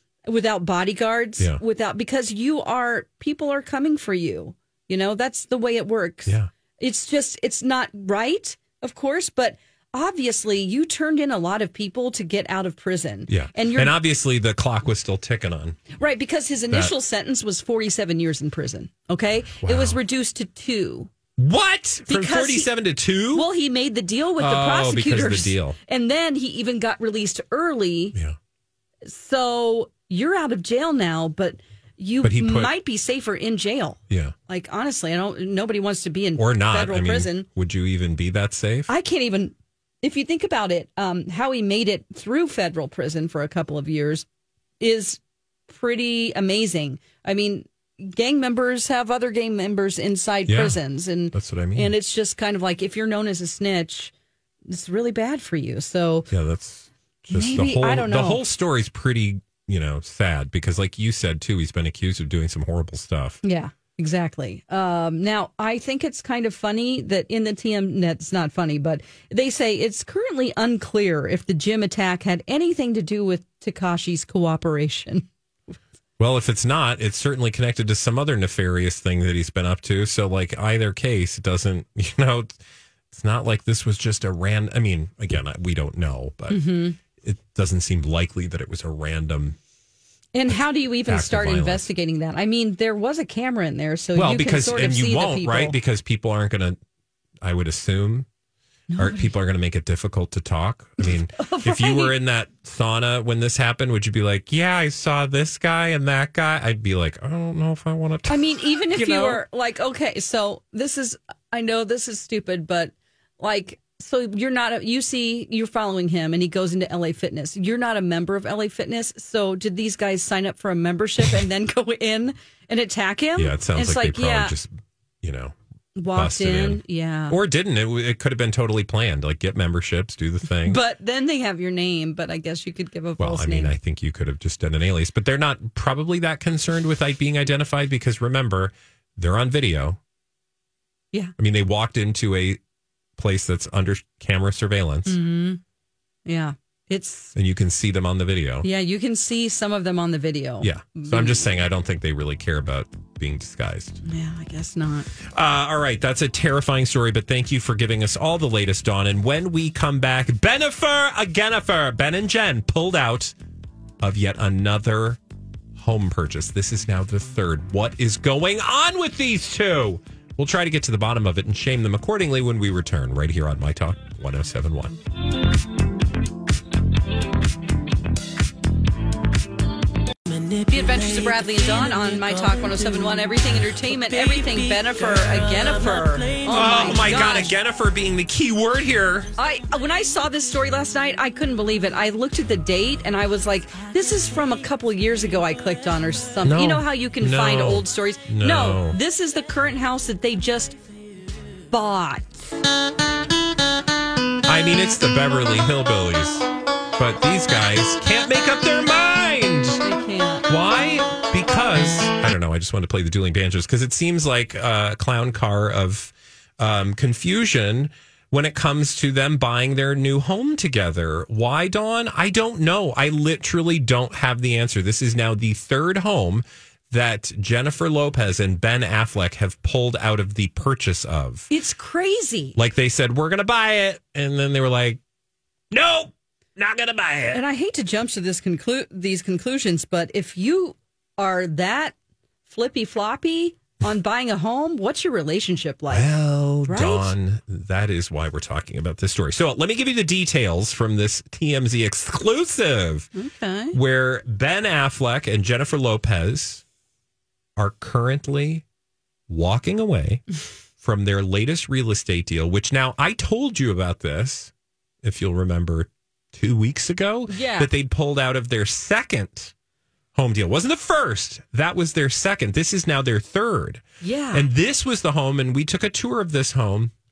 without bodyguards, Yeah. without, because you are, people are coming for you. You know, that's the way it works. Yeah. It's just, it's not right, of course, but obviously you turned in a lot of people to get out of prison. Yeah. And you're obviously the clock was still ticking on. right because his initial sentence was 47 years in prison. Okay. It was Wow. reduced to two. What? From Because he- 37 to 2? Well, he made the deal with the Oh, because of the prosecutors. deal. And then he even got released early. yeah. So you're out of jail now, but you But he put- might be safer in jail. Yeah. Like honestly, I don't. Nobody wants to be in Or not. federal I mean, prison. would you even be that safe? I can't even, if you think about it, um, how he made it through federal prison for a couple of years is pretty amazing. I mean, gang members have other gang members inside Yeah. prisons, and That's what I mean. and it's just kind of like if you're known as a snitch, it's really bad for you. So Yeah, that's just the Maybe- whole. I don't The know. whole story's pretty, you know, sad because, like you said too, he's been accused of doing some horrible stuff. Yeah, exactly. Um, now, I think it's kind of funny that in the TM net, it's not funny, but they say it's currently unclear if the gym attack had anything to do with Takashi's cooperation. Well, if it's not, it's certainly connected to some other nefarious thing that he's been up to. So, like either case, it doesn't, you know, it's not like this was just a ran. I mean, again, I- we don't know, but Mm-hmm. it doesn't seem likely that it was a random. And how do you even Act of start violence. investigating that? I mean, there was a camera in there, so well, you because can sort and of see you the won't, people. right? Because people aren't going to. I would assume. Or people are going to make it difficult to talk. I mean, if you were in that sauna when this happened, would you be like, "Yeah, I saw this guy and that guy"? I'd be like, "I don't know if I want to." I mean, even if You you, know? were like, okay, so this is, I know this is stupid, but like, so you're not, a, you see, you're following him and he goes into LA Fitness. You're not a member of LA Fitness. So did these guys sign up for a membership and then go in and attack him? yeah, it sounds It's like, they probably yeah, Uh. just, you know, walked busted in. in. Yeah. or didn't. It, w- it could have been totally planned. Like, get memberships, do the thing. but then they have your name, but I guess you could give a well, false I mean, name. I think you could have just done an alias, but they're not probably that concerned with like, being identified because remember, they're on video. Yeah. I mean, they walked into a place that's under camera surveillance, yeah. It's, and you can see them on the video. yeah, you can see some of them on the video. Yeah. So I'm just saying, I don't think they really care about being disguised. Yeah, I guess not. Uh, all right. That's a terrifying story, but thank you for giving us all the latest, Dawn. And when we come back, Benifer, Agenifer, Ben and Jen pulled out of yet another home purchase. This is now the third. What is going on with these two? We'll try to get to the bottom of it and shame them accordingly when we return right here on My Talk 1071. The Adventures of Bradley and Dawn on My Talk 1071. Everything entertainment, everything Benifer, Agenifer. Oh Oh, my gosh. God, again for being the key word here. I uh, when I saw this story last night, I couldn't believe it. I looked at the date and I was like, "This is from a couple years ago." I clicked on or something. No. You know how you can No. find old stories. No. this is the current house that they just bought. I mean, it's the Beverly Hillbillies, but these guys can't make up their mind. They can't. Why? Because I don't know. I just want to play the dueling banjos because it seems like a clown car of um, confusion when it comes to them buying their new home together. Why, Dawn? I don't know. I literally don't have the answer. This is now the third home that Jennifer Lopez and Ben Affleck have pulled out of the purchase of. It's crazy. Like they said, we're going to buy it. And then they were like, nope, not going to buy it. And I hate to jump to this conclu- these conclusions, but if you are that flippy floppy on buying a home, what's your relationship like? Well, Right? Dawn, that is why we're talking about this story. So let me give you the details from this TMZ exclusive Okay. where Ben Affleck and Jennifer Lopez are currently walking away from their latest real estate deal, which now I told you about this, if you'll remember two weeks ago, Yeah. that they'd pulled out of their second home deal. Wasn't the first, that was their second. This is now their third. Yeah. And this was the home, and we took a tour of this home,